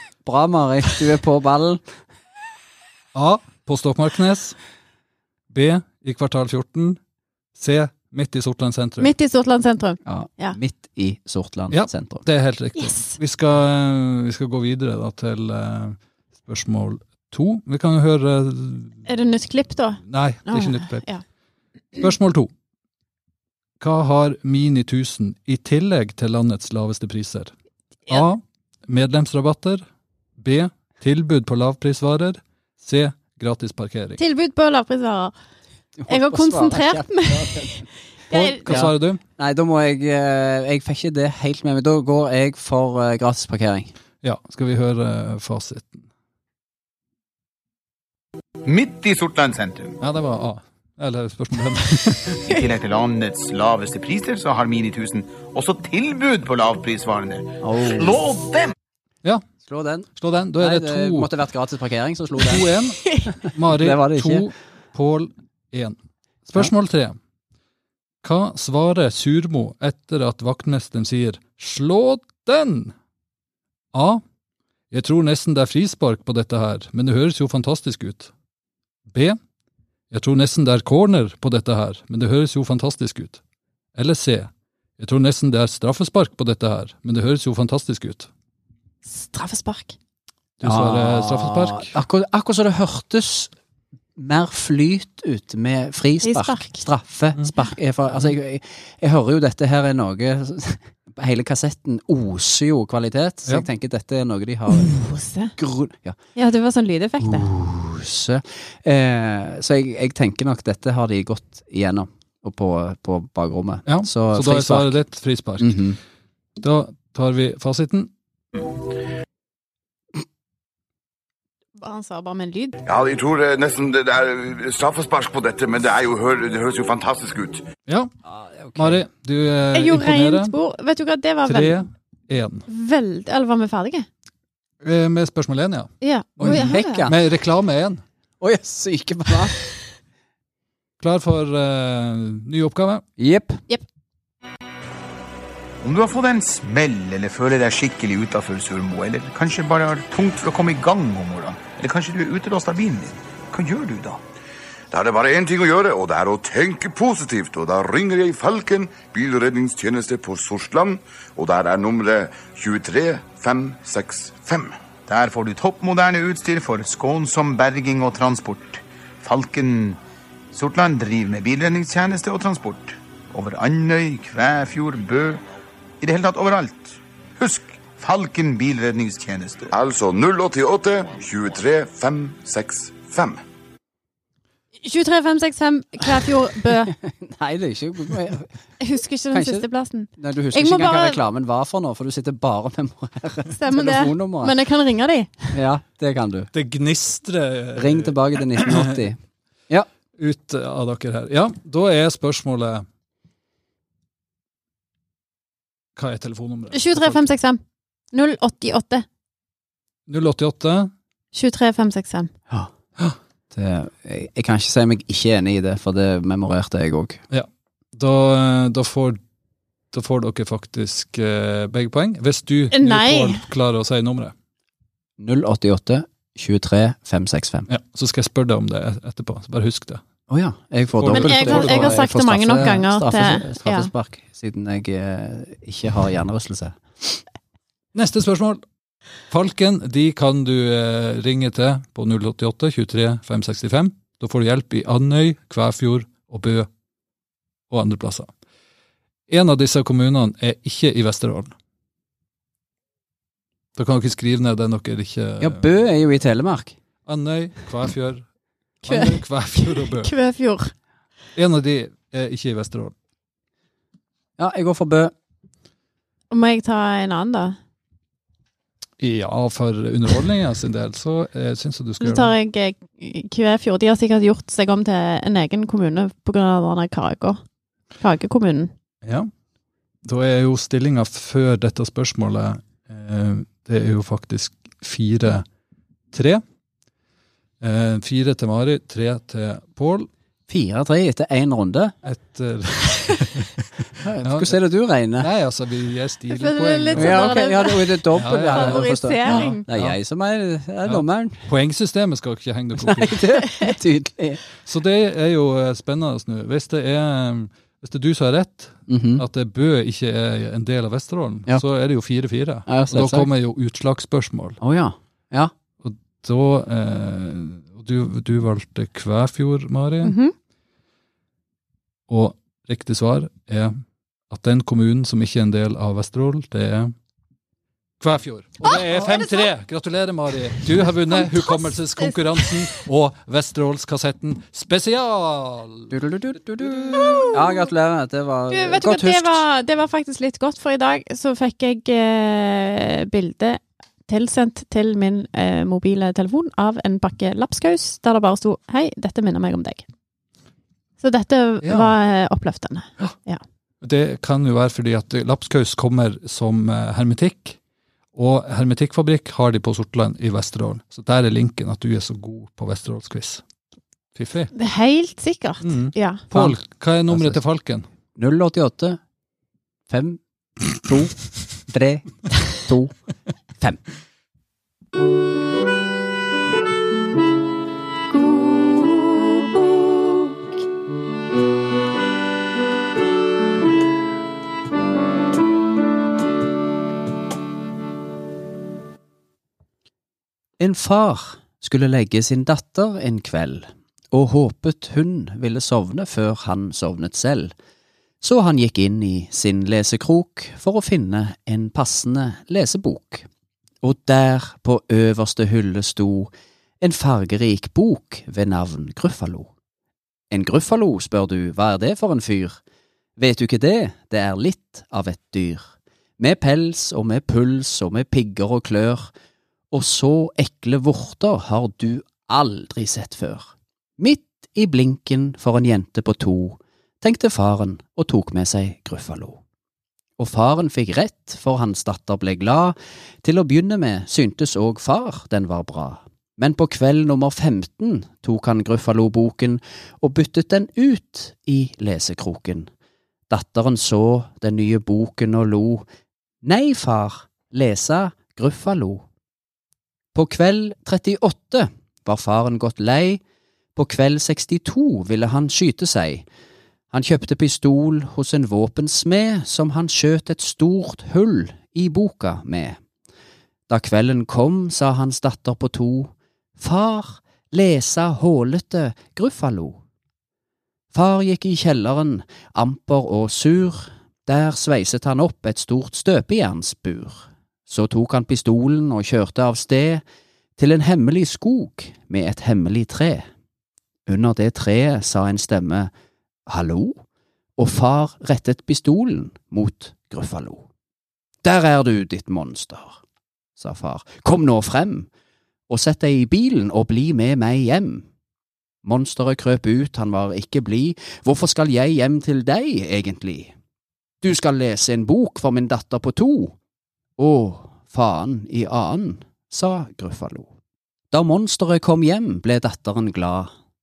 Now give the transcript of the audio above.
Bra, Marit. Du er på ballen. A. På Stokmarknes. B. I kvartal 14. C. Midt i Sortland sentrum. Midt i Sortland sentrum. Ja. Ja. Midt i Sortland Ja. sentrum. Det er helt riktig. Yes! Vi skal, vi skal gå videre da, til eh, spørsmål to. Vi kan jo høre Er det nytt klipp, da? Nei, det er Ah, ikke nytt klipp. ja. Spørsmål to. Hva har Mini 1000 i tillegg til landets laveste priser? A. Medlemsrabatter. B. Tilbud på lavprisvarer. C. Gratis parkering. Tilbud på lavprisvarer. Jeg har konsentrert meg. Pål, hva Ja. svarer du? Nei, da må jeg eh, Jeg fikk ikke det helt med meg. Da går jeg for eh, gratis parkering. Ja, skal vi høre eh, fasiten. Midt i Sortland sentrum. Ja, det var A. Eller spørsmål 5. I tillegg til landets laveste priser, så har Mini 1000 også tilbud på lavprisvarene. Slå dem! Ja, Slå den. slå den. Da Nei, er det det måtte vært gratis parkering, så slo den. 2-1. Mari Det var det ikke. 2, Pål 1. Spørsmål 3. Hva svarer Surmo etter at vaktmesteren sier 'slå den'? A. Jeg tror nesten det er frispark på dette her, men det høres jo fantastisk ut. B. Jeg tror nesten det er corner på dette her, men det høres jo fantastisk ut. Eller C. Jeg tror nesten det er straffespark på dette her, men det høres jo fantastisk ut. Straffespark. Du Ah. svarer straffespark. Akkurat, akkurat som det hørtes mer flyt ut med frispark. Frispark. Straffespark. Jeg, får- altså, jeg, jeg, jeg hører jo dette her er noe Hele kassetten oser jo kvalitet, så Ja. jeg tenker dette er noe de har Pose. grunn... Ja, Ja, det var sånn lydeffekt, Mm. det. ose. Eh, så jeg, jeg tenker nok dette har de gått igjennom og på, på bakrommet. Ja, så Så da er frispark. svaret ditt frispark. Mhm. Da tar vi fasiten. Han sa bare med en lyd. Ja, jeg tror eh, nesten det det er eh, straffespark på dette, men det, er jo, hø- det høres jo fantastisk ut. Ja, Ah, ok. Mari, du eh, Jeg gjorde imponerer. rent bord. Vet du hva, det var veldig, 3-1. veldig Eller var vi ferdige? Eh, Med spørsmål 1, ja. Ja. Oi, Oi, her, ja. Beckham. Med reklame 1. Oi, syke bra. Klar for eh, ny oppgave. Jepp. Om du har fått en smell, eller føler deg skikkelig utafor Surmo, eller kanskje bare har tungt for å komme i gang om morgenen, eller kanskje du er utelåst av bilen din, hva gjør du da? Da er det bare én ting å gjøre, og det er å tenke positivt. Og da ringer jeg Falken bilredningstjeneste på Sorsland, og der er nummeret 23565. Der får du toppmoderne utstyr for skånsom berging og transport. Falken Sortland driver med bilredningstjeneste og transport. Over Andøy, Kvæfjord, Bø I det hele tatt overalt. Husk Falken bilredningstjeneste. Altså 088 23565. 23565 Kvæfjord Bø. Nei, det er ikke Jeg husker ikke den Kanskje- siste plassen. Nei, Du husker Jeg ikke må engang hva bare- reklamen var for nå, for du sitter bare med morer. Stemmer det. Telefonnummeret. Men jeg kan ringe de. Ja, det kan du. Det gnistrer Ring tilbake til 1980. Ja. ut av dere her. Ja, da er spørsmålet Hva er telefonnummeret? 23565 088 088. 23565. Det, jeg, jeg kan ikke si meg ikke enig i det, for det memorerte jeg òg. Da, da, får, da får dere faktisk eh, begge poeng. Hvis du nå, Nei. Pål, klarer å si nummeret. 088 23 565. Ja, så skal jeg spørre deg om det et- etterpå. Så bare husk det. Å ja. Jeg får Men dobbelt. jeg har- får- jeg har sagt får det mange nok ganger straffe- til- Straffespark, siden jeg eh, ikke har hjernerystelse. Neste spørsmål. Falken de kan du eh, ringe til på 088 23 565. Da får du hjelp i Andøy, Kvæfjord og Bø og andre plasser. En av disse kommunene er ikke i Vesterålen. Da kan dere skrive ned den dere ikke Ja, Bø er jo i Telemark. Andøy, Kvæfjord Kvæ- Andøy, Kvæfjord og Bø. Kvæfjord. En av de er ikke i Vesterålen. Ja, jeg går for Bø. Må jeg ta en annen, da? Ja, for underholdninga sin del, så eh, syns jeg du skal Så tar jeg eh, Kvæfjord. De har sikkert gjort seg om til en egen kommune pga. denne kaka. Kakekommunen. Ja. Da er jo stillinga før dette spørsmålet eh, Det er jo faktisk 4-3. Eh, fire til Mari, tre til Pål. 4-3 etter én runde. Etter Hvordan er det du regner? Nei, altså, vi gir Jeg føler det er litt stilpoeng. sånn- Ja, ok, ja, det er det Ja, ja, dobbelt. ja. Ja, jeg forstår. Favorisering. Det er Ja. jeg som er, er Ja. dommeren. Poengsystemet skal ikke henge dere opp i. Det er tydelig. Så det er jo eh, spennende nå. Hvis det er eh, hvis det er du som har rett, Mhm. at det Bø ikke er en del av Vesterålen, Ja. så er det jo 4-4. Ja, Og da selvsagt. kommer jo utslagsspørsmål. Å ja. Ja. Da eh, og du, du valgte Kvæfjord, Mari, Mhm. og riktig svar er at den kommunen som ikke er en del av Vesterålen, det er Kvæfjord. Og det er 5-3! Gratulerer, Mari. Du har vunnet Fantastisk! hukommelseskonkurransen og Vesterålskassetten spesial! Du-du-du-du-du. ja, gratulerer. Det var Du, vet du hva, godt det huskt. var, det var faktisk litt godt, for i dag så fikk jeg eh, bilde tilsendt til min eh, mobile telefon av en pakke lapskaus, der det bare sto 'Hei, dette minner meg om deg'. Så dette Ja. var eh, oppløftende. Det kan jo være fordi at lapskaus kommer som eh, hermetikk, og hermetikkfabrikk har de på Sortland i Vesterålen. Så der er linken at du er så god på Vesterålsquiz. Fiffig. Det er Helt sikkert. Mhm. Ja. Pål, hva er nummeret til Falken? 088 5 2 3 2 5. God En far skulle legge sin datter en kveld, og håpet hun ville sovne før han sovnet selv, så han gikk inn i sin lesekrok for å finne en passende lesebok. Og der på øverste hylle sto en fargerik bok ved navn Gruffalo. En gruffalo, spør du, hva er det for en fyr? Vet du ikke det, det er litt av et dyr. Med pels og med puls og med pigger og klør, og så ekle vorter har du aldri sett før. Midt i blinken for en jente på to, tenkte faren og tok med seg Gruffalo. Og faren fikk rett, for hans datter ble glad, til å begynne med syntes òg far den var bra. Men på kveld nummer 15 tok han Gruffalo-boken og byttet den ut i lesekroken. Datteren så den nye boken og lo. Nei, far, lese Gruffalo. På kveld 38 var faren gått lei, på kveld 62 ville han skyte seg. Han kjøpte pistol hos en våpensmed som han skjøt et stort hull i boka med. Da kvelden kom, sa hans datter på to, far, lese hålete Gruffalo. Far gikk i kjelleren, amper og sur, der sveiset han opp et stort støpejernsbur. Så tok han pistolen og kjørte av sted til en hemmelig skog med et hemmelig tre. Under det treet sa en stemme hallo, og far rettet pistolen mot Gruffalo. Der er du, ditt monster, sa far, kom nå frem, og sett deg i bilen og bli med meg hjem. Monsteret krøp ut, han var ikke blid, hvorfor skal jeg hjem til deg, egentlig? Du skal lese en bok for min datter på to. Å, faen i annen, sa Gruffalo. Da monsteret kom hjem, ble datteren glad.